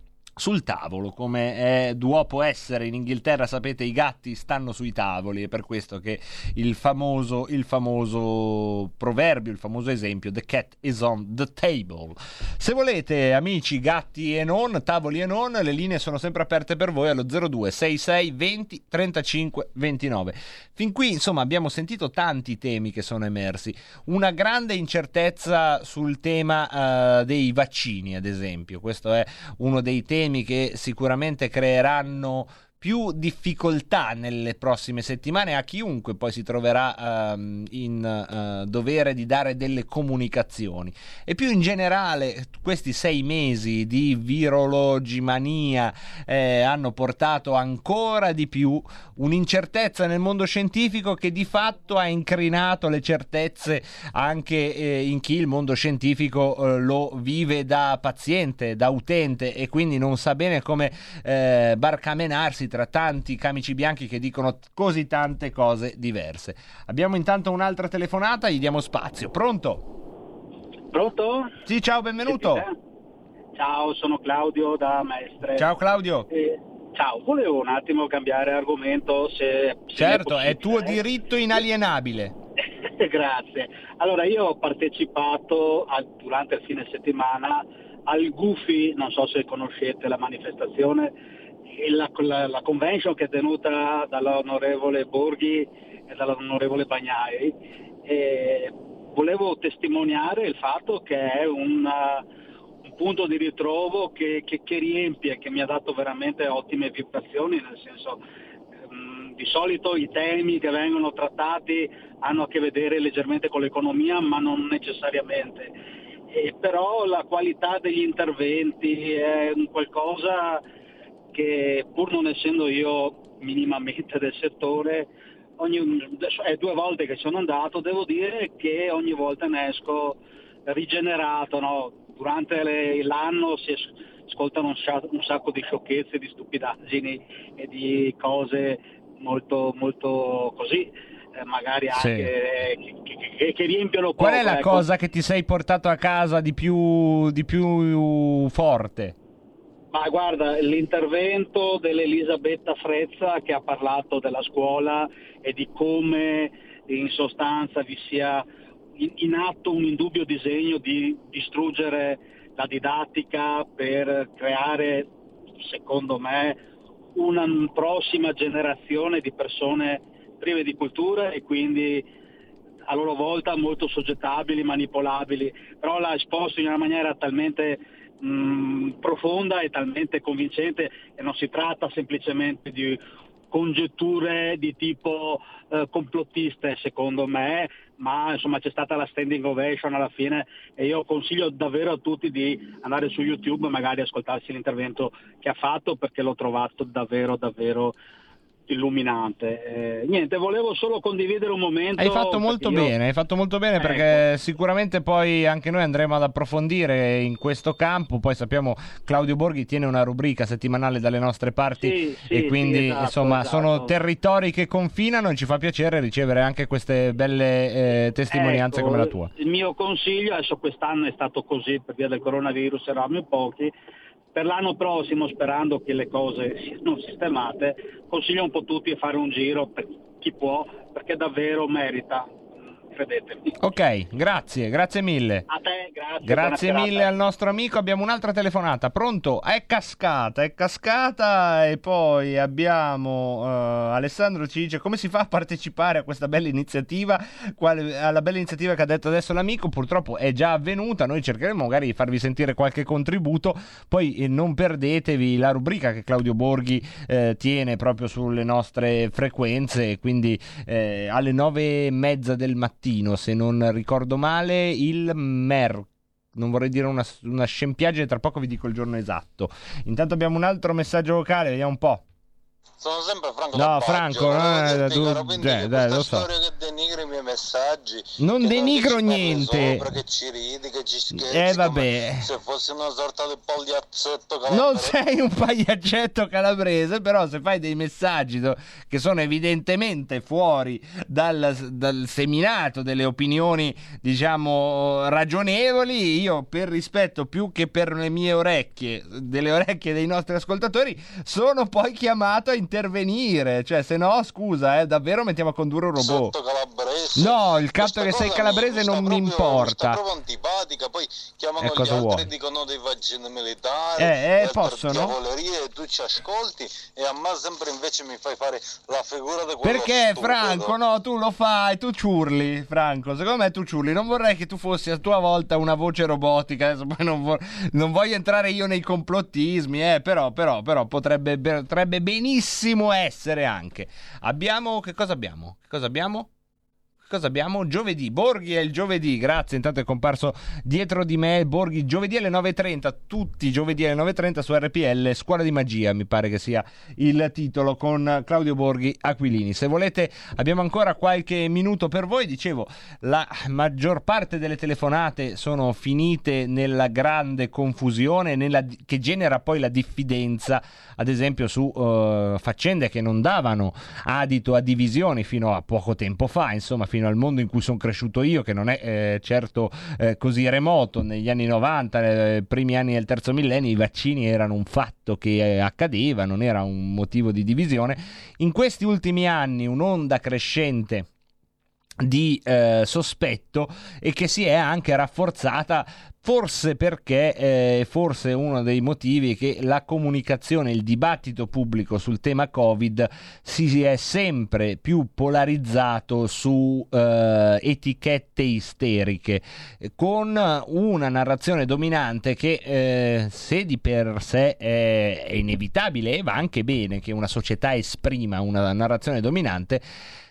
sul tavolo, come è, duopo essere in Inghilterra, sapete, i gatti stanno sui tavoli, è per questo che il famoso, il famoso proverbio, il famoso esempio, the cat is on the table. Se volete, amici, gatti e non, tavoli e non, le linee sono sempre aperte per voi allo 02 66 20 35 29. Fin qui, insomma, abbiamo sentito tanti temi che sono emersi. Una grande incertezza sul tema eh, dei vaccini, ad esempio. Questo è uno dei temi che sicuramente creeranno più difficoltà nelle prossime settimane a chiunque poi si troverà ehm, in eh, dovere di dare delle comunicazioni. E più in generale questi sei mesi di virologimania eh, hanno portato ancora di più un'incertezza nel mondo scientifico che di fatto ha incrinato le certezze anche eh, in chi il mondo scientifico eh, lo vive da paziente, da utente e quindi non sa bene come eh, tra tanti camici bianchi che dicono così tante cose diverse. Abbiamo intanto un'altra telefonata, gli diamo spazio. Pronto? Pronto? Sì, ciao, benvenuto. Ciao, sono Claudio da Mestre. Ciao Claudio. Eh, ciao, volevo un attimo cambiare argomento se... se Certo, è è tuo possibile. diritto inalienabile. Grazie. Allora, io ho partecipato a- durante il fine settimana al Gufi, non so se conoscete la manifestazione, la, la- la convention che è tenuta dall'onorevole Borghi e dall'onorevole Bagnai. E volevo testimoniare il fatto che è un, uh, un punto di ritrovo che, che- che riempie, che mi ha dato veramente ottime vibrazioni, nel senso ehm, di solito i temi che vengono trattati hanno a che vedere leggermente con l'economia, ma non necessariamente. E però la qualità degli interventi è un qualcosa che pur non essendo io minimamente del settore, ogni, è due volte che sono andato, devo dire che ogni volta ne esco rigenerato, no? durante le- l'anno si ascoltano un, un sacco di sciocchezze, di stupidaggini e di cose molto, molto così, eh, magari Sì. anche eh, che, che- che riempiono Qual poco. è la ecco. cosa che ti sei portato a casa di più, di più forte? Ma guarda, l'intervento dell'Elisabetta Frezza che ha parlato della scuola e di come in sostanza vi sia in, atto un indubbio disegno di distruggere la didattica per creare, secondo me, una prossima generazione di persone prive di cultura e quindi a loro volta molto soggettabili, manipolabili, però l'ha esposto in una maniera talmente mh, profonda e talmente convincente e non si tratta semplicemente di congetture di tipo eh, complottiste secondo me, ma insomma c'è stata la standing ovation alla fine e io consiglio davvero a tutti di andare su YouTube e magari ascoltarsi l'intervento che ha fatto perché l'ho trovato davvero davvero illuminante. Eh, niente, volevo solo condividere un momento. Hai fatto molto io- bene, hai fatto molto bene Ecco. perché sicuramente poi anche noi andremo ad approfondire in questo campo. Poi sappiamo Claudio Borghi tiene una rubrica settimanale dalle nostre parti Sì, sì, e quindi sì, esatto, insomma esatto. sono territori che confinano e ci fa piacere ricevere anche queste belle eh, testimonianze Ecco, come la tua. Il mio consiglio, adesso quest'anno è stato così per via del coronavirus, eravamo in pochi, per l'anno prossimo, sperando che le cose siano sistemate, consiglio un po' tutti di fare un giro per chi può, perché davvero merita, credetemi. Ok, grazie, grazie mille. A te, grazie. Grazie mille serata. al nostro amico. Abbiamo un'altra telefonata. Pronto? È cascata, è cascata. E poi abbiamo eh, Alessandro ci dice come si fa a partecipare a questa bella iniziativa. Quale- alla bella iniziativa che ha detto adesso l'amico. Purtroppo è già avvenuta. Noi cercheremo magari di farvi sentire qualche contributo. Poi eh, non perdetevi la rubrica che Claudio Borghi eh, tiene proprio sulle nostre frequenze. Quindi eh, alle nove e mezza del mattino, se non ricordo male, il mer. Non vorrei dire una, una scempiaggine, tra poco vi dico il giorno esatto. Intanto abbiamo un altro messaggio vocale, vediamo un po'. Sono sempre Franco No, Franco, volevo eh, tu- quindi che dai, lo so. storia che denigri i miei messaggi Non denigro niente. sopra, che ci ridi che ci scherzi Eh, vabbè. se fossi una sorta di pagliazzetto Non calabrese. sei un pagliaccetto calabrese, però se fai dei messaggi che sono evidentemente fuori dal, dal seminato delle opinioni, diciamo, ragionevoli, io per rispetto più che per le mie orecchie, delle orecchie dei nostri ascoltatori, sono poi chiamato a intervenire. Cioè, se no, scusa, eh, davvero mettiamo a condurre un robot. No, il fatto che sei calabrese mi non mi proprio- importa. proprio antipatica poi chiamano Eh, gli cosa altri vuoi? dicono dei vaccini militari Eh, eh, possono? tu ci ascolti e a me sempre invece mi fai fare la figura di quello Perché stupido. Franco, no, tu lo fai, tu ciurli, Franco, secondo me tu ciurli, non vorrei che tu fossi a tua volta una voce robotica, adesso poi non, vor- non voglio entrare io nei complottismi, eh, però, però, però potrebbe, potrebbe benissimo essere anche. Abbiamo, che cosa abbiamo? Che cosa abbiamo? Cosa abbiamo? Giovedì, Borghi è il giovedì, grazie, intanto è comparso dietro di me Borghi, giovedì alle 9.30, tutti giovedì alle 9.30 su RPL, Scuola di Magia mi pare che sia il titolo con Claudio Borghi Aquilini. Se volete abbiamo ancora qualche minuto per voi, dicevo, la maggior parte delle telefonate sono finite nella grande confusione nella- che genera poi la diffidenza, ad esempio su eh, faccende che non davano adito a divisioni fino a poco tempo fa, insomma fino al mondo in cui sono cresciuto io, che non è eh, certo eh, così remoto, negli anni 90, nei primi anni del terzo millennio, i vaccini erano un fatto che eh, accadeva, non era un motivo di divisione. In questi ultimi anni un'onda crescente di eh, sospetto e che si è anche rafforzata forse perché eh, forse uno dei motivi che la comunicazione, il dibattito pubblico sul tema Covid si è sempre più polarizzato su eh, etichette isteriche con una narrazione dominante che eh, se di per sé è inevitabile e va anche bene che una società esprima una narrazione dominante